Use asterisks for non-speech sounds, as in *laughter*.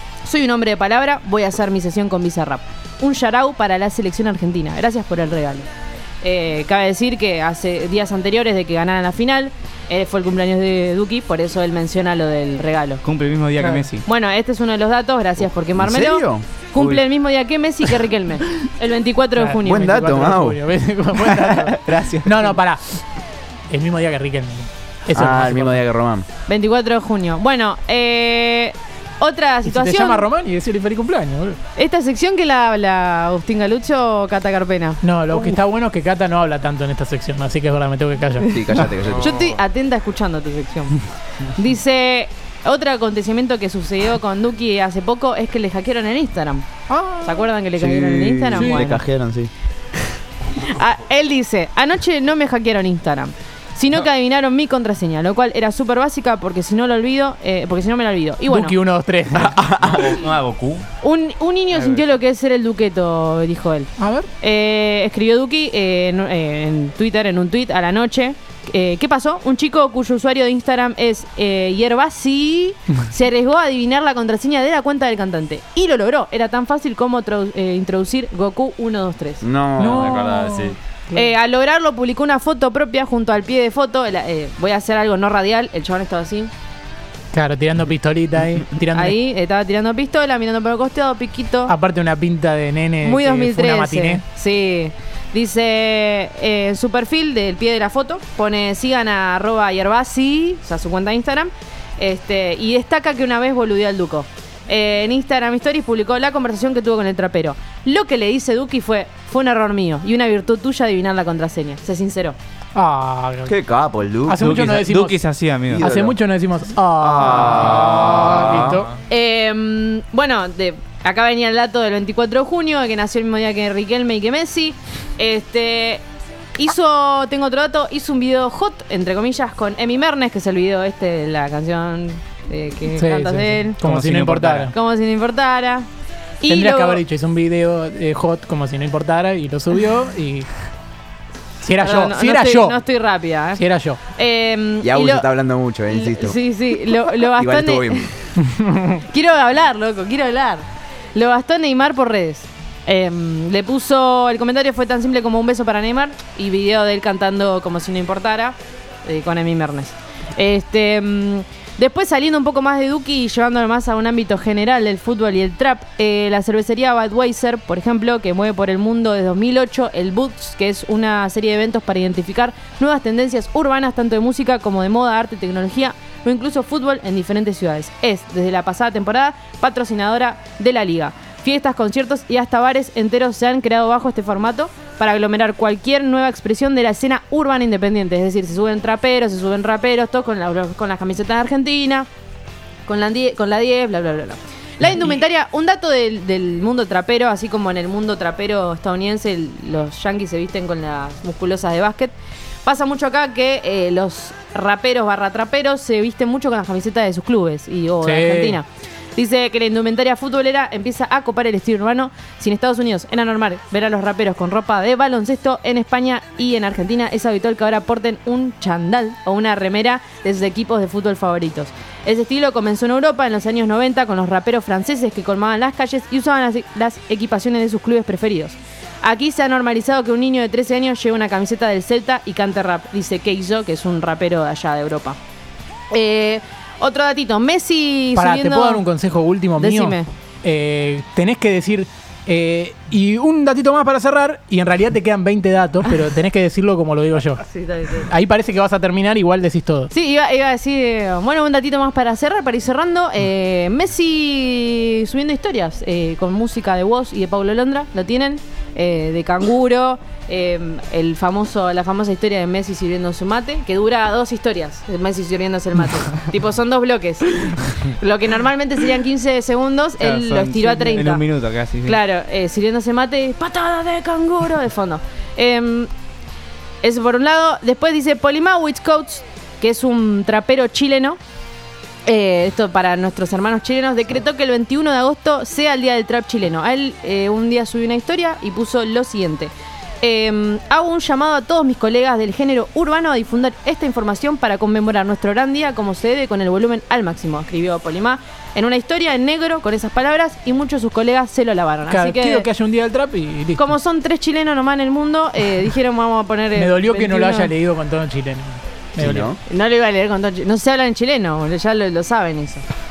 Soy un hombre de palabra, voy a hacer mi sesión con Bizarrap. Un yarau para la selección argentina. Gracias por el regalo. Eh, cabe decir que hace días anteriores de que ganaran la final, eh, fue el cumpleaños de Duki, por eso él menciona lo del regalo. Cumple el mismo día que Messi. Bueno, este es uno de los datos, gracias por quemármelo. serio? Cumple Uy. el mismo día que Messi y que Riquelme. El 24 de Ah, junio. Buen dato, 24 de Mau. junio, ¿ves? *laughs* Buen dato. Gracias. No, no, pará. El mismo día que Riquelme. Eso ah, es el mismo día que Román. 24 de junio. Bueno, eh, otra Si te situación. llama Román y decirle feliz cumpleaños, boludo. Esta sección que la habla Agustín Galucho o Cata Carpena. No, lo que está bueno es que Cata no habla tanto en esta sección, así que es verdad, me tengo que callar. Sí, callate, callate. Yo estoy atenta escuchando tu sección. Dice, otro acontecimiento que sucedió con Duki hace poco es que le hackearon en Instagram. ¿Se acuerdan que le hackearon en Instagram? Sí, Bueno. le cajeron, sí. Ah, él dice, anoche no me hackearon Instagram, sino que adivinaron mi contraseña, lo cual era súper básica porque si no lo olvido, eh, porque si no me la olvido. Y bueno, Duki 1, 2, 3. No a Goku. un, un niño sintió lo que es ser el duqueto, dijo él. A ver. Eh, escribió Duki eh, en, eh, en Twitter, en un tweet a la noche. Eh, ¿Qué pasó? Un chico cuyo usuario de Instagram es eh, Yerbasi se arriesgó a adivinar la contraseña de la cuenta del cantante. Y lo logró. Era tan fácil como trau- eh, introducir Goku 123. No. No. Me acordaba, sí. Eh, al lograrlo publicó una foto propia junto al pie de foto. El- eh, voy a hacer algo no radial. El chabón estaba así. Claro, tirando pistolita ahí. Tirando Ahí estaba tirando pistola, mirando por el costeado, piquito. Aparte una pinta de nene. Muy que fue Una 2013. matiné. Sí. Dice eh, en su perfil del pie de la foto, pone sigan a arroba yerbasi, o sea, su cuenta de Instagram, este, y destaca que una vez boludeó al Duco. Eh, en Instagram Stories publicó la conversación que tuvo con el trapero. Lo que le dice Duki fue, fue un error mío y una virtud tuya adivinar la contraseña. Se sinceró. Ah, Qué capo el Duke. Hace mucho no decimos- Duki es así, amigo. Hace ídolo. mucho no decimos. Ah, listo. Eh, bueno, de- acá venía el dato del 24 de junio, de que nació el mismo día que Riquelme y que Messi. Este. Hizo, tengo otro dato, hizo un video hot, entre comillas, con Emi Mernes, que es el video este de la canción eh, que Sí, cantas sí, sí. de él. Como, si no importara. Como si no importara. Y Tendría que luego- haber dicho, hizo un video eh, hot como si no importara y lo subió y. Si era Perdón, yo, no, si no era estoy- yo. No estoy rápida. eh. Si era yo. Eh, Y Agus lo- está hablando mucho, eh, insisto. Sí, sí, lo, lo *laughs* Igual bastante. estuvo bien. Quiero hablar, loco, quiero hablar. Lo bastó Neymar por redes. Em, le puso, el comentario fue tan simple como un beso para Neymar y video de él cantando como si no importara eh, con Emi Mernes. Este, em, Después saliendo un poco más de Duki y llevándolo más a un ámbito general del fútbol y el trap, eh, la cervecería Budweiser, por ejemplo, que mueve por el mundo desde 2008, el Boots, que es una serie de eventos para identificar nuevas tendencias urbanas, tanto de música como de moda, arte, tecnología o incluso fútbol en diferentes ciudades. Es, desde la pasada temporada, patrocinadora de la liga. Fiestas, conciertos y hasta bares enteros se han creado bajo este formato para aglomerar cualquier nueva expresión de la escena urbana independiente. Es decir, se suben traperos, se suben raperos, todos con, la- con las camisetas de Argentina, con la, die- con la 10, bla, bla, bla, bla. La indumentaria, un dato del, del mundo trapero, así como en el mundo trapero estadounidense el- los yankees se visten con las musculosas de básquet, pasa mucho acá que eh, los raperos barra traperos se visten mucho con las camisetas de sus clubes y o de Sí. Argentina. Dice que la indumentaria futbolera empieza a copar el estilo urbano. Si en Estados Unidos era normal ver a los raperos con ropa de baloncesto, en España y en Argentina es habitual que ahora porten un chandal o una remera de sus equipos de fútbol favoritos. Ese estilo comenzó en Europa en los años 90 con los raperos franceses que colmaban las calles y usaban las, las equipaciones de sus clubes preferidos. Aquí se ha normalizado que un niño de 13 años lleve una camiseta del Celta y cante rap, dice Keizo, que es un rapero de allá de Europa. Eh, otro datito, Messi Pará, subiendo... ¿te puedo dar un consejo último Decime. mío? Eh, tenés que decir. eh, y un datito más para cerrar, y en realidad te quedan 20 datos, pero tenés que decirlo como lo digo yo. Sí, está bien, está bien. Ahí parece que vas a terminar, igual decís todo. Sí, iba, iba a decir, eh, bueno, un datito más para cerrar, para ir cerrando. Eh, Messi subiendo historias eh, con música de Woz y de Pablo Londra, lo tienen, eh, de Canguro, eh, el famoso, la famosa historia de Messi sirviéndose un mate, que dura dos historias, de Messi sirviéndose el *laughs* mate. tipo, son dos bloques. Lo que normalmente serían 15 segundos, Claro, él son- lo estiró a En 30. un minuto casi. sí. Claro, eh, sirviéndose mate, patada de canguro de fondo. Em, eso por un lado. Después dice Polimawitz Coach, que es un trapero chileno. Eh, esto para nuestros hermanos chilenos. Decretó que el 21 de agosto sea el día del trap chileno. A él eh, un día subió una historia y puso lo siguiente. Em, hago un llamado a todos mis colegas del género urbano a difundir esta información para conmemorar nuestro gran día como se debe con el volumen al máximo, escribió Polimá en una historia en negro con esas palabras y muchos de sus colegas se lo lavaron. Claro, Así que, quiero que haya un día del trap y listo. como son tres chilenos nomás en el mundo, eh, dijeron vamos a poner... *laughs* Me el dolió que no lo 21. haya leído con todo en chileno. Me Sí, dolió. ¿no? No lo iba a leer con todo chi- No se habla en chileno, boludo, ya lo, lo saben eso.